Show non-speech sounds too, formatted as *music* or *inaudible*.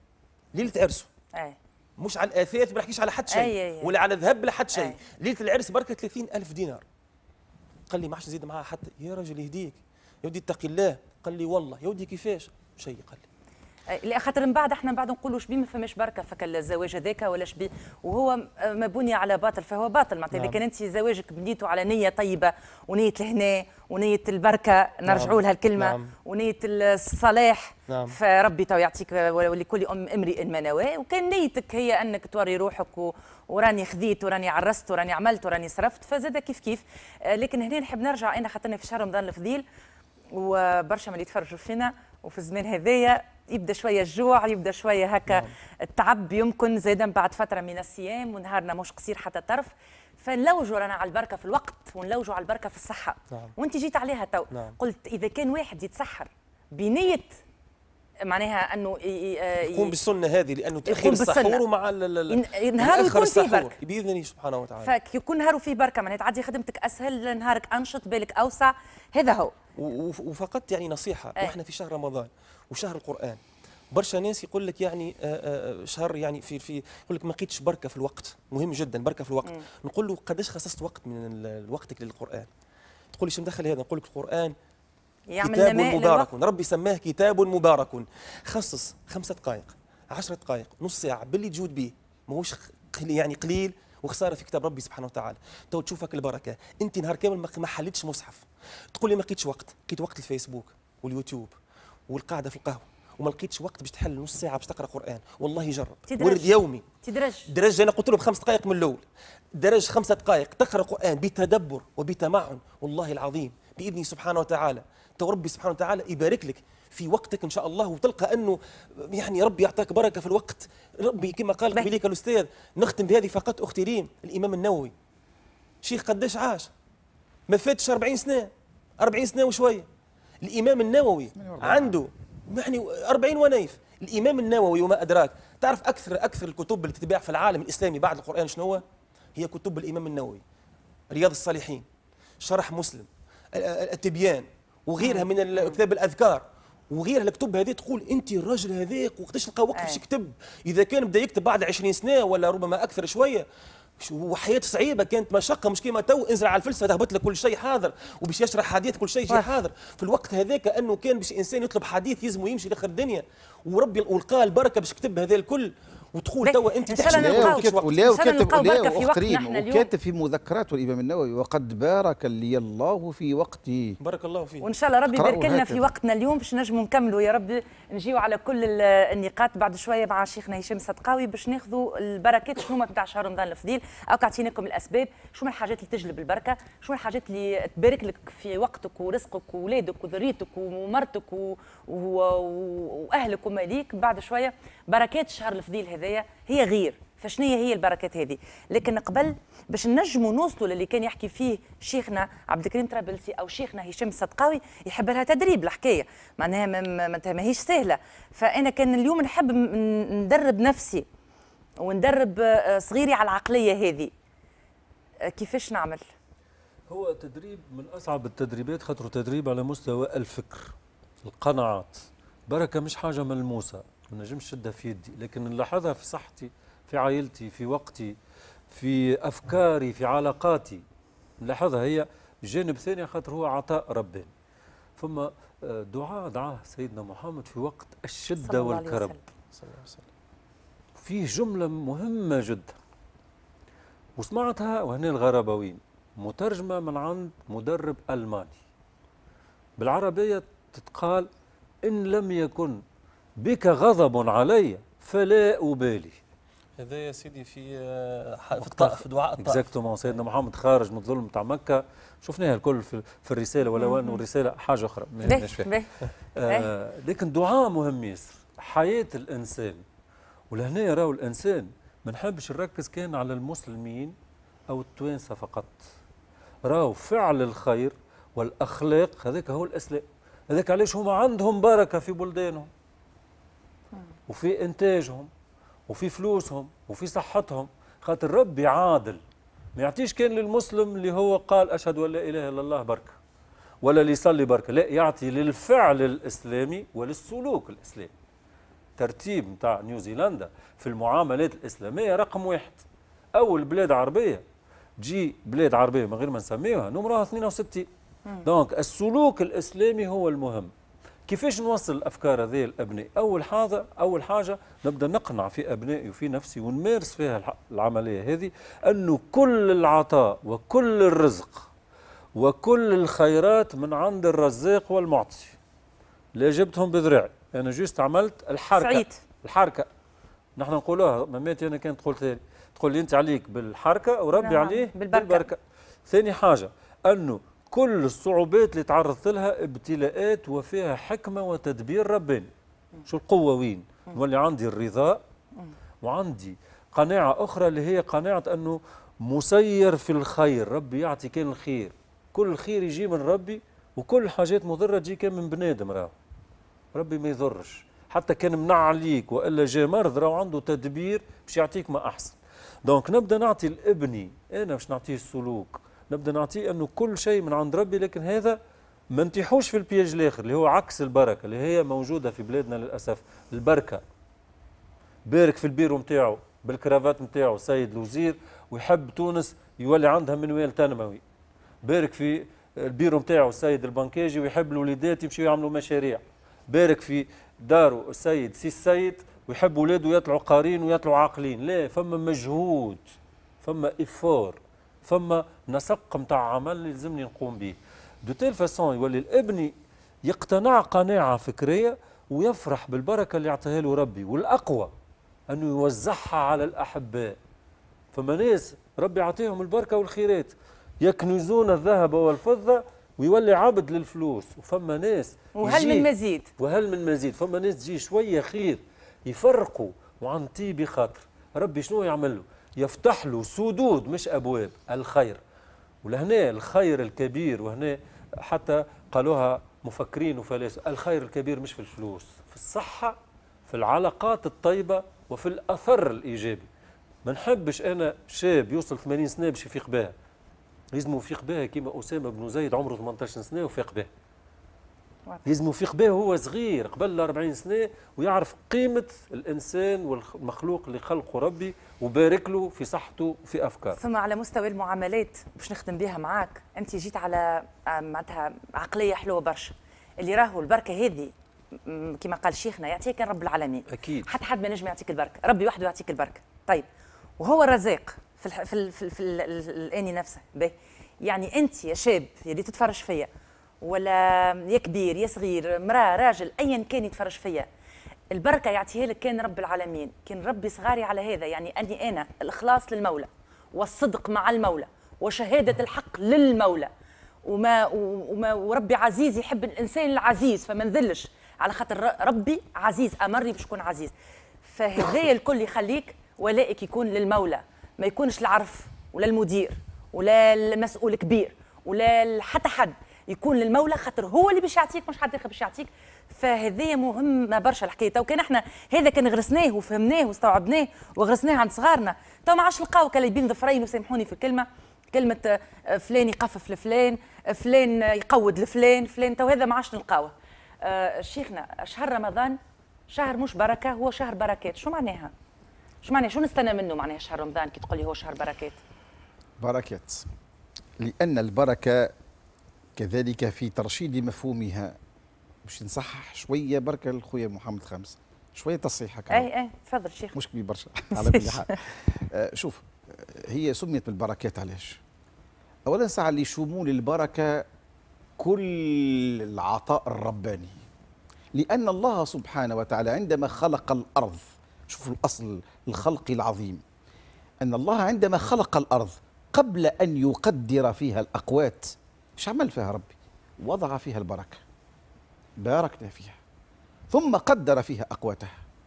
ليلة عرسه. اي مش على الأثاث ما نحكيش على حد شيء. أي أي أي. ولا على ذهب لا حد شيء. أي. ليلة العرس بركة 30 ألف دينار. قال لي ما عادش نزيد معاه حتى. يا راجل يهديك. يا ودي اتقي الله. قال لي والله. يا ودي كيفاش؟ شيء قال لي. لا خاطر من بعد إحنا من بعد نقولوا شبي ما فماش بركة فك الزواج هذاك ولا شبي وهو م- مبني على باطل فهو باطل. معناتها نعم. اذا كان أنت زواجك بنيته على نية طيبة ونية الهنا ونية البركة نرجعوا لها الكلمة. نعم. ونية الصلاح. نعم. فربي تو يعطيك ولكل ام امرئ ما نواه وكان نيتك هي أنك توري روحك و... وراني خذيت وراني عرست وراني عملت وراني صرفت فزاد كيف كيف. لكن هنا نحب نرجع انا خاطرنا في شهر رمضان الفضيل. وبرشا من اللي يتفرجوا فينا وفي الزمان هذايا يبدأ شوية الجوع يبدأ شوية هكا التعب يمكن زادا بعد فترة من الصيام ونهارنا مش قصير حتى طرف فنلوجوا رانا على البركة في الوقت ونلوجوا على البركة في الصحة نعم. وانت جيت عليها تو نعم. قلت إذا كان واحد يتسحر بنية معناها أنه آه، يقوم بالسنة هذه يقوم بالسنة. السحور مع الآخر يكون فيه السحور. بركة. بإذن الله سبحانه وتعالى فيكون نهاره فيه بركة معناها تعدي خدمتك أسهل نهارك أنشط بالك أوسع هذا هو وفقط يعني نصيحة أي. وإحنا في شهر رمضان وشهر القرآن. برشا ناس يقول لك يعني آه، آه، شهر يعني في في يقول لك ما لقيتش بركة في الوقت. مهم جدا بركة في الوقت. نقول له قداش خصصت وقت من وقتك للقرآن؟ تقول لي شو مدخل هذا؟ نقول لك القرآن يعمل كتاب مبارك. ربي سماه كتاب مبارك. خصص خمسة دقائق عشرة دقائق نص ساعة باللي تجود به ماهوش يعني قليل وخسارة في كتاب ربي سبحانه وتعالى. تو تشوفك البركة. انت نهار كامل ما- ما حلتش مصحف. تقول لي ما لقيتش وقت. لقيت وقت الفيسبوك واليوتيوب. والقعدة في القهوة وما لقيتش وقت باش تحل نص ساعة باش تقرأ قرآن. والله جرب. تدرج. ورد يومي. تدرج. درجة أنا قلت له بخمس دقائق من الأول. درج خمسة دقائق تقرأ قرآن بتدبر وبتمعن. والله العظيم بإذنه سبحانه وتعالى. تو ربي سبحانه وتعالى يبارك لك في وقتك إن شاء الله وتلقى أنه يعني ربي يعطيك بركة في الوقت. ربي كما قال باهي. قبليك الأستاذ نختم بهذه فقط أختي ريم الإمام النووي. شيخ قداش عاش؟ ما فاتش 40 سنة. 40 سنة وشوية. الإمام النووي 48. عنده يعني 40 ونيف الإمام النووي وما أدراك تعرف أكثر أكثر الكتب اللي تتباع في العالم الإسلامي بعد القرآن شنو هو؟ هي كتب الإمام النووي رياض الصالحين شرح مسلم ال- ال- التبيان وغيرها من كتاب الأذكار وغيرها الكتب هذه تقول أنت الراجل هذاك وقتاش لقى وقت. باش يكتب إذا كان بدا يكتب بعد 20 سنة ولا ربما أكثر شوية شو- وحياة صعيبة كانت مشقة مش كيما تو انزل على الفلسفة تهبط لك كل شيء حاضر وباش يشرح حديث كل شيء صح. حاضر في الوقت هذاك أنه كان باش إنسان يطلب حديث يلزمه يمشي لآخر الدنيا وربي ولقى البركة باش كتب هذا الكل وتقول. توا أنت وقت. ولا إن شاء الله وكاتب ولا اليوم. وكاتب في مذكراته الامام النووي وقد بارك لي الله في وقتي بارك الله فيك وإن شاء الله ربي يبارك لنا. في وقتنا اليوم باش نجموا نكملوا يا رب نجيو على كل ال- النقاط. بعد شوية مع شيخنا هشام صدقاوي باش ناخذوا البركات. شنو هما بتاع شهر رمضان الفضيل؟ أو اعطيناكم الأسباب. شنو الحاجات اللي تجلب البركة؟ شنو الحاجات اللي تبارك لك في وقتك ورزقك وولادك وذريتك ومرتك و... و... وأهلك وماليك؟ بعد شوية بركات الشهر الفضيل هذايا هي غير. فشنو هي البركات هذه. لكن قبل باش نجموا نوصلوا للي كان يحكي فيه شيخنا عبد الكريم طرابلسي أو شيخنا هشام الصدقاوي يحب لها تدريب الحكاية. معناها ما- ما ما- ماهيش سهلة. فأنا كان اليوم نحب ندرب نفسي وندرب آه، صغيري على العقلية هذه. آه، كيفاش نعمل؟ هو تدريب من أصعب التدريبات خاطر تدريب على مستوى الفكر القناعات. بركة مش حاجة ملموسة ما نجمش شدها في يدي. لكن نلاحظها في صحتي في عائلتي في وقتي في أفكاري في علاقاتي. نلاحظها هي جانب ثاني خاطر هو عطاء رباني ثم آه، دعاء دعاه سيدنا محمد في وقت صلى عليه والكرب. صلى الله عليه وسلم. فيه جملة مهمة جدا. وسمعتها وهنا الغربوين مترجمة من عند مدرب ألماني. بالعربية تتقال إن لم يكن بك غضب علي فلا أبالي. هذا يا سيدي في آه، في الطائف في دعاء الطائف. إكزاكتومون سيدنا محمد خارج من الظلم تاع مكة. شفناها الكل في, في الرسالة ولو أنه الرسالة حاجة أخرى. ما باهي. باهي آه. لكن دعاء مهم ياسر. حياة الإنسان. ولهنا راهو الإنسان ما نحبش نركز كان على المسلمين أو التوانسة فقط. راهو فعل الخير والأخلاق هذاك هو الإسلام. هذاك علاش هما عندهم بركة في بلدانهم. وفي إنتاجهم. وفي فلوسهم وفي صحتهم. خاطر ربي عادل. ما يعطيش كان للمسلم اللي هو قال أشهد أن لا إله إلا الله بركة ولا اللي يصلي بركة. لا يعطي للفعل الإسلامي وللسلوك الإسلامي. ترتيب نتاع نيوزيلندا في المعاملات الإسلامية رقم واحد. أول بلاد عربية تجي بلاد عربية من غير ما نسميوها نمرها 62 دونك السلوك الإسلامي هو المهم. كيفاش نوصل الأفكار هذه للأبناء؟ أول حاجة أول حاجة نبدأ نقنع في أبنائي وفي نفسي ونمارس فيها العملية هذه أنه كل العطاء وكل الرزق وكل الخيرات من عند الرزاق والمعطي. لا جبتهم بذراعي. أنا جوست عملت الحركة. سعيد. الحركة. نحن نقولوها مماتي أنا كانت قلت لي تقول لي أنت عليك بالحركة وربي نعم، عليه بالبركة. بالبركة. ثاني حاجة أنه كل الصعوبات اللي تعرضت لها ابتلاءات وفيها حكمة وتدبير رباني. شو القوه وين نولي عندي الرضا. وعندي قناعة أخرى اللي هي قناعة أنه مسير في الخير. ربي يعطي كان الخير. كل الخير يجي من ربي وكل الحاجات مضرة تجي كان من بنادم راهو. ربي ما يضرش. حتى كان منع عليك وإلا جاء مرض راهو عنده تدبير باش يعطيك ما أحسن. دونك نبدأ نعطي لابني أنا باش نعطيه السلوك. نبدأ نعطيه أنه كل شيء من عند ربي لكن هذا ما نتيحوش في البياج الآخر اللي هو عكس البركة اللي هي موجودة في بلادنا للأسف البركة. بارك في البيرو نتاعو بالكرافات نتاعو سيد الوزير ويحب تونس يولي عندها منوال تنموي. بارك في البيرو نتاعو السيد البنكاجي ويحب الوليدات يمشيو يعملوا مشاريع. بارك في دارو السيد سي السيد ويحب ولاده يطلعوا قارين ويطلعوا عاقلين. لا فما مجهود فما إفور. فما نسق نتاع عمل اللي لازمني نقوم به. دو تيل فاسون يولي الابن يقتنع قناعة فكرية ويفرح بالبركة اللي يعطيها له ربي والأقوى أنه يوزعها على الأحباء. فما ناس ربي يعطيهم البركة والخيرات. يكنزون الذهب والفضة ويولي عبد للفلوس. وفما ناس وهل من مزيد؟ وهل من مزيد؟ فما ناس تجي شوية خير يفرقوا وعن طيب خاطر. ربي شنو يعمل له؟ يفتح له سدود مش أبواب الخير. ولهنا الخير الكبير وهنا حتى قالوها مفكرين وفلاسفة الخير الكبير مش في الفلوس في الصحة في العلاقات الطيبة وفي الأثر الإيجابي. ما نحبش أنا شاب يوصل 80 سنة باش يفيق بها. لازم يفيق بها كيما أسامة بن زيد عمره 18 سنة وفاق بها. لازم يفيق به وهو صغير قبل ال 40 سنة ويعرف قيمة الإنسان والمخلوق اللي خلقه ربي وبارك له في صحته وفي أفكاره. ثم على مستوى المعاملات باش نخدم بها معاك أنت جيت على آه، معناتها عقلية حلوة برشا. اللي راهو البركة هذه كما قال شيخنا يعطيها كان رب العالمين. أكيد. حتى حد ما نجم يعطيك البركة. ربي وحده يعطيك البركة. طيب وهو الرزاق في ال... في, ال... في ال... ال- الآني نفسه باهي يعني أنت يا شاب اللي تتفرج فيا ولا يا كبير يا صغير مراه راجل ايا كان يتفرج فيا. البركة يعطيها لك كان رب العالمين كان ربي صغاري على هذا. يعني أني أنا الإخلاص للمولى والصدق مع المولى وشهادة الحق للمولى. وما وما وربي عزيز يحب الإنسان العزيز فما نذلش على خاطر ربي عزيز أمرني باش نكون عزيز. فهذايا الكل يخليك ولائك يكون للمولى ما يكونش العرف ولا المدير ولا المسؤول كبير ولا حتى حد. يكون للمولى خاطر هو اللي باش يعطيك مش حد آخر باش يعطيك. فهذه مهمة برشا الحكاية تو. كان إحنا هذا كان غرسناه وفهمناه واستوعبناه وغرسناه عند صغارنا. تو ما عادش نلقاو كلا بين ظفرين وسامحوني في الكلمة. كلمة آه، فلان يقفف لفلان آه، فلان يقود لفلان فلان تو هذا ما عادش نلقاوه. آه، شيخنا شهر رمضان شهر مش بركة هو شهر بركات. شو معناها؟ شو معناها؟ شو نستنى منه معناها شهر رمضان؟ كي تقول لي هو شهر بركات. بركات. لأن البركة كذلك في ترشيد مفهومها. باش نصحح شوية بركة لخويا محمد خامس. شوية تصحيح هكا اي اي تفضل شيخ. مش كبير برشا. *laughs* على كل حال. آه، شوف هي سميت بالبركات علاش؟ اولا ساعة لشمول البركة كل العطاء الرباني. لأن الله سبحانه وتعالى عندما خلق الأرض شوفوا الأصل الخلق العظيم. أن الله عندما خلق الأرض قبل أن يقدر فيها الأقوات إيش عمل فيها ربي؟ وضع فيها البركة باركنا فيها ثم قدر فيها أقواتها.